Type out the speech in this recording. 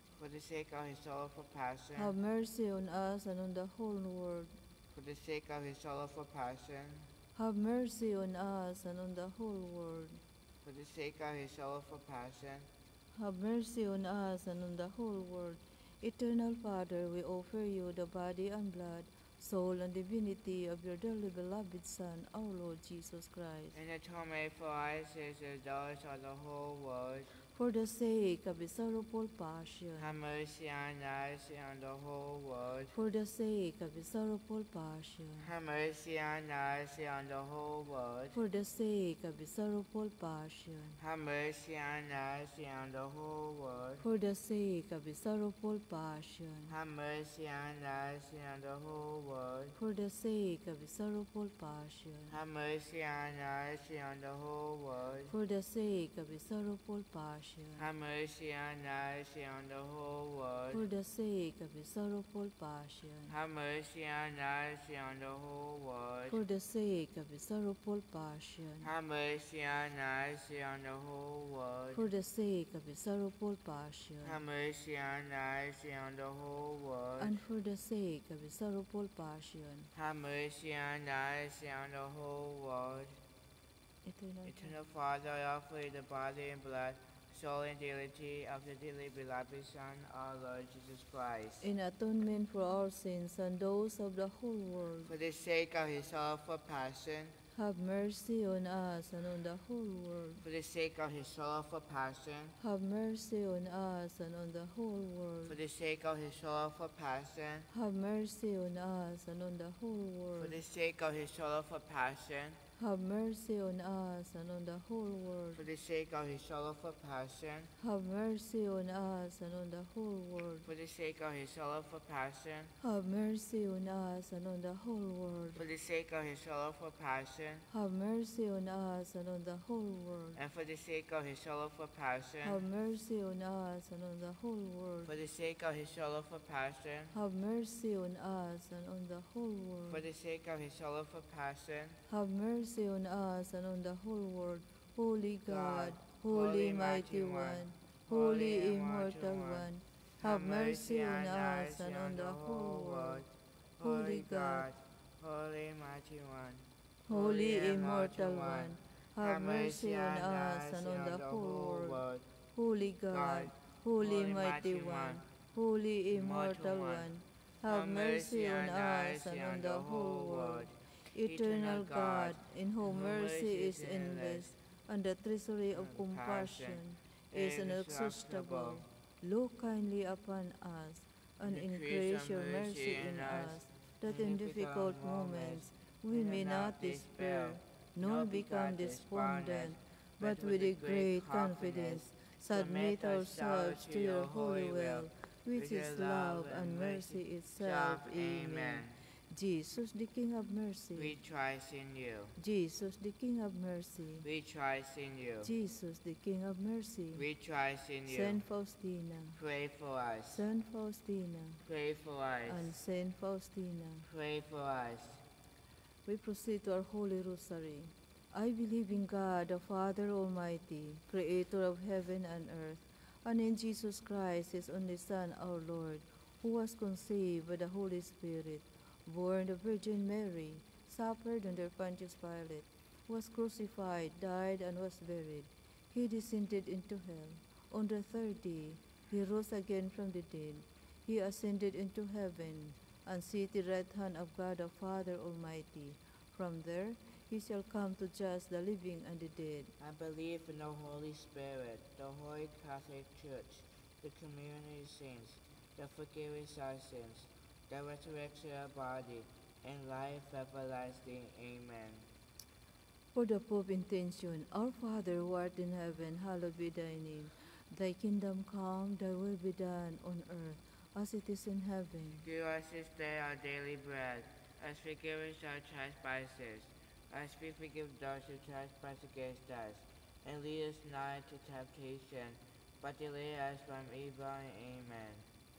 for the sake of his sorrowful passion, Have mercy on us and on the whole world. for the sake of his sorrowful passion, Have mercy on us and on the whole world. For the sake of his sorrowful passion, Have mercy on us and on the whole world. Eternal Father, we offer you the body and blood, soul and divinity of your dearly beloved Son, our Lord Jesus Christ. and atonement for our sins and those of the whole world. For the sake of his sorrowful passion, Have mercy on us and the whole world. for the sake of his sorrowful passion, Have mercy on us and the whole world. for the sake of his sorrowful passion, Have mercy on us and the whole world. for the sake of his sorrowful passion, Have mercy on us and the whole world. for the sake of his sorrowful passion, Have mercy on us and the whole world. for the sake of his sorrowful passion, Have mercy on us and on the whole world. for the sake of his sorrowful passion, Have mercy on us and on the whole world. for the sake of his sorrowful passion, Have mercy on us and on the whole world. for the sake of his sorrowful passion, Have mercy on us and on the whole world. and for the sake of his sorrowful passion, Have mercy on us and on the whole world. eternal Eternal Father, I offer you the body and blood, soul and divinity of the dearly beloved Son, our Lord Jesus Christ. in atonement for our sins and those of the whole world. For the sake of his sorrowful passion, Have mercy on us and on the whole world. for the sake of his sorrowful passion, Have mercy on us and on the whole world. for the sake of his sorrowful passion, Have mercy on us and on the whole world. for the sake of his sorrowful passion, Have mercy on us and on the whole world. for the sake of his sorrowful passion, Have mercy on us and on the whole world. for the sake of his sorrowful passion, Have mercy on us and on the whole world. for the sake of his sorrowful passion, Have mercy on us and on the whole world. and for the sake of his sorrowful passion, Have mercy on us and on the whole world. for the sake of his sorrowful passion, Have mercy on us and on the whole world. for the sake of his sorrowful passion, Have mercy on us and on the whole world. Holy God, Holy Mighty One, Holy Immortal One, have mercy on us and on the whole world. Holy God, Holy Mighty One, Holy Immortal One, have mercy on us and on the whole world. Holy God, Holy Mighty One, Holy Immortal One, have mercy on us and on the whole world. Eternal God, in whom mercy is endless, and the treasury of compassion is inexhaustible, look kindly upon us, and increase your mercy in us, that in difficult moments we may not despair, nor become despondent, but with a great confidence submit ourselves to your holy will, which is love and mercy itself. Amen. Jesus, the King of mercy. We trust in you. Jesus, the King of mercy. We trust in you. Jesus, the King of mercy. We trust in you. Saint Faustina, Pray for us. Saint Faustina, Pray for us. and. Saint Faustina. Pray for us. We proceed to our Holy Rosary. I believe in God, the Father Almighty, creator of heaven and earth, and in Jesus Christ, his only Son, our Lord, who was conceived by the Holy Spirit, born of Virgin Mary, suffered under Pontius Pilate, was crucified, died, and was buried. He descended into hell. On the third day, he rose again from the dead. He ascended into heaven and seated the right hand of God the Father Almighty. From there he shall come to judge the living and the dead. I believe in the Holy Spirit, the Holy Catholic Church, the community of saints, the forgiveness of sins, the resurrection of body, and life everlasting. Amen. For the Pope intention, Our Father who art in heaven, hallowed be thy name. Thy kingdom come, thy will be done on earth as it is in heaven. Give us this day our daily bread, as forgive us our trespasses, as we forgive those who trespass against us. And lead us not into temptation, but deliver us from evil. Amen.